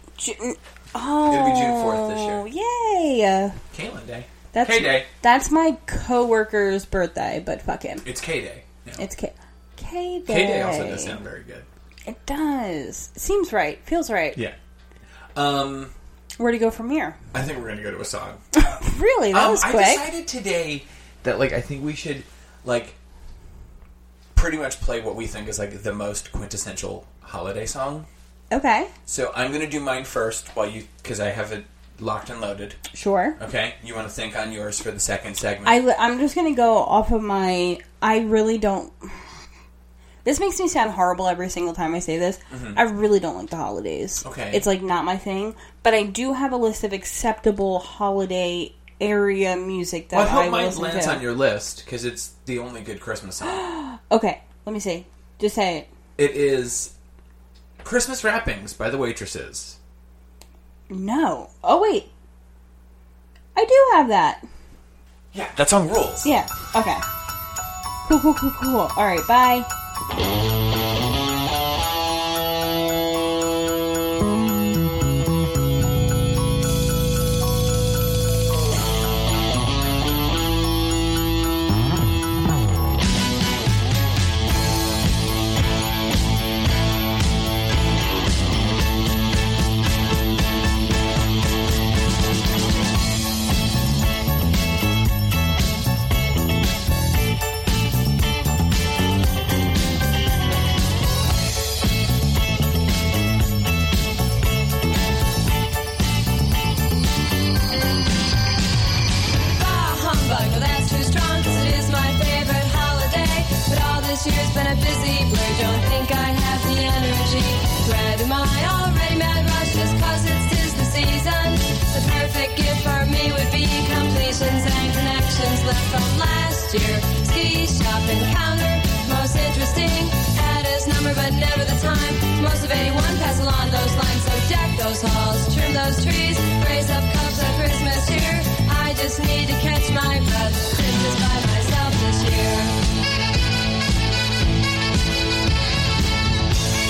June, oh, June 4th this Yay! Uh, Caitlin Day. That's K-Day. That's my coworker's birthday, but fuck him. It's K Day. It's K. K Day. K Day also doesn't sound very good. It does. Seems right. Feels right. Yeah. Um, Where to go from here? I think we're gonna go to a song. Really? That was Um, I quick. decided today that like I think we should like pretty much play what we think is like the most quintessential holiday song. Okay. So I'm gonna do mine first while you because I have it locked and loaded. Sure. Okay, you want to think on yours for the second segment? I, am just going to go off of my. I really don't. This makes me sound horrible every single time I say this. I really don't like the holidays. Mm-hmm. Okay. It's like not my thing. But I do have a list of acceptable holiday area music that Well, I hope will mine listen lands to. on your list because it's the only good Christmas song. okay. Let me see. Just say it. it is Christmas Wrappings by the Waitresses. No. Oh, wait. I do have that. Yeah, that song rules. Yeah. Okay. Cool, cool, cool, cool. All right. Bye. Bah humbug, well that's too strong 'cause it is my favorite holiday. But all this year's been a busy blur, don't think I have the energy. Red am I already mad rush just cause it's tis the season. The perfect gift for me would be completions and connections left from last year. Ski shop encounter, most interesting. Had his number but never the time. Most of 81 pass along those lines, so deck those halls, trim those trees, raise up cups of Christmas cheer. I just need to catch my breath. Christmas by myself this year.